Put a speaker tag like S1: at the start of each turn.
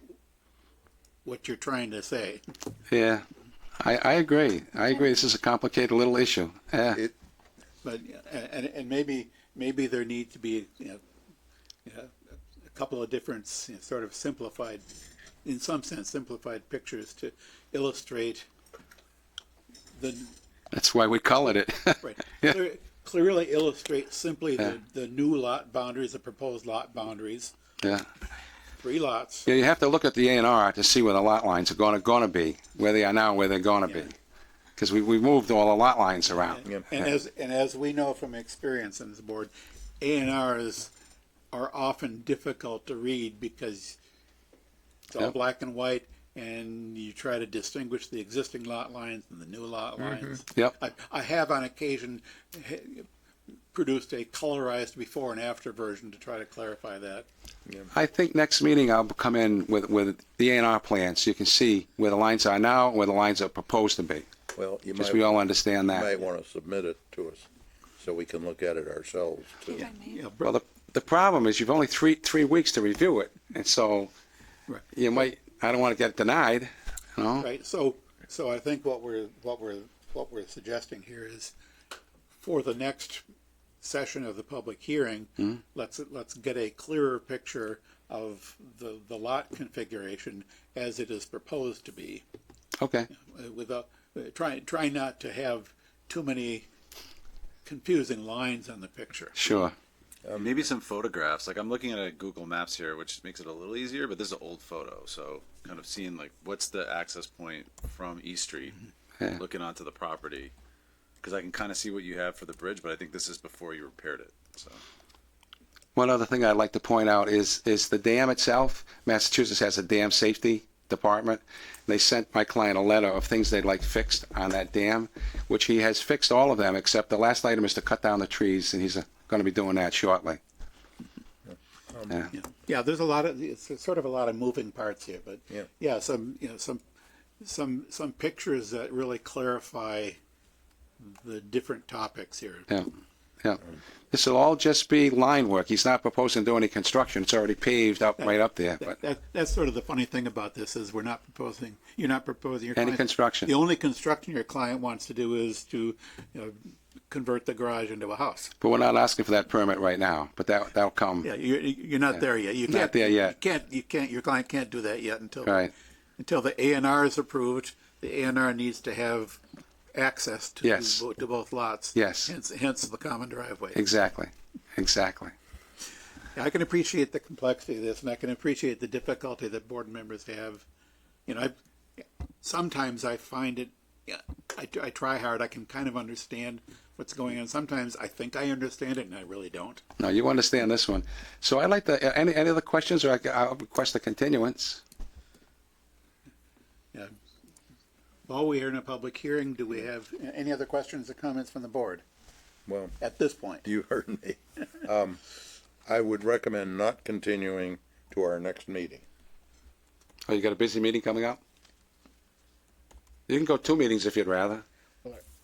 S1: what you're trying to say.
S2: Yeah, I, I agree. I agree. This is a complicated little issue. Yeah.
S3: It-
S1: But and and maybe maybe there need to be you know, you know, a couple of different you know, sort of simplified, in some sense, simplified pictures to illustrate the
S2: That's why we call it it.
S1: right
S2: Yeah.
S1: clear- clearly illustrate simply the, the new lot boundaries, the proposed lot boundaries,
S2: yeah.
S1: three lots.
S2: Yeah, you have to look at the A and R to see where the lot lines are gonna, gonna be, where they are now, where they're gonna be. Because we, we moved all the lot lines around.
S3: Yep.
S1: And as, and as we know from experience on this board, A and Rs are often difficult to read because it's all
S2: Yep.
S1: black and white and you try to distinguish the existing lot lines and the new lot lines.
S2: Mm-hmm. Yep.
S1: I, I have on occasion eh, produced a colorized before and after version to try to clarify that.
S2: I think next meeting I'll come in with, with the A and R plan, so you can see where the lines are now, where the lines are proposed to be.
S3: Well, you might,
S2: Just we all understand
S3: you
S2: that.
S3: might want to submit it to us so we can look at it ourselves too.
S1: You know,
S2: Well, the, the problem is you've only three, three weeks to review it, and so
S1: Right.
S2: you might, I don't wanna get denied, you know?
S1: Right, so, so I think what we're, what we're, what we're suggesting here is for the next session of the public hearing, let's, let's get a clearer picture of the, the lot configuration as it is proposed to be.
S2: Okay,
S1: uh, Without, uh, try, try not to have too many confusing lines on the picture.
S2: sure.
S4: Maybe some photographs. Like I'm looking at a Google Maps here, which makes it a little easier. But this is an old photo, so kind of seeing like what's the access point from East Street,
S2: Yeah.
S4: looking onto the property, because I can kind of see what you have for the bridge. But I think this is before you repaired it. So
S2: One other thing I'd like to point out is, is the dam itself, Massachusetts has a dam safety department. They sent my client a letter of things they'd like fixed on that dam, which he has fixed all of them, except the last item is to cut down the trees, and he's going to be doing that shortly. Yeah.
S1: Yeah, there's a lot of, it's sort of a lot of moving parts here, but
S3: Yeah.
S1: yeah, some, you know, some, some, some pictures that really clarify the different topics here.
S2: Yeah, yeah. This will all just be line work. He's not proposing to do any construction. It's already paved up, right up there,
S1: That,
S2: but
S1: that, that's sort of the funny thing about this is we're not proposing, you're not proposing your
S2: Any
S1: client-
S2: construction.
S1: The only construction your client wants to do is to, you know, convert the garage into a house.
S2: but we're not asking for that permit right now, but that, that'll come.
S1: Yeah, you're, you're not there yet. You
S2: Not
S1: can't-
S2: there yet.
S1: You can't, you can't, your client can't do that yet until.
S2: Right.
S1: Until the A and R is approved, the A and R needs to have access to.
S2: Yes.
S1: bo- To both lots.
S2: Yes.
S1: Hence, hence the common driveway.
S2: Exactly, exactly.
S1: I can appreciate the complexity of this and I can appreciate the difficulty that board members have. You know, I, sometimes I find it, yeah, I, I try hard, I can kind of understand what's going on. Sometimes I think I understand it and I really don't.
S2: No, you understand this one. So I'd like to, uh, any, any other questions or I c- I'll request a continuance?
S1: Yeah. While we are in a public hearing, do we have any other questions or comments from the board
S3: Well,
S1: at this point?
S3: you heard me. Um, I would recommend not continuing to our next meeting.
S2: Oh, you got a busy meeting coming up? You can go two meetings if you'd rather.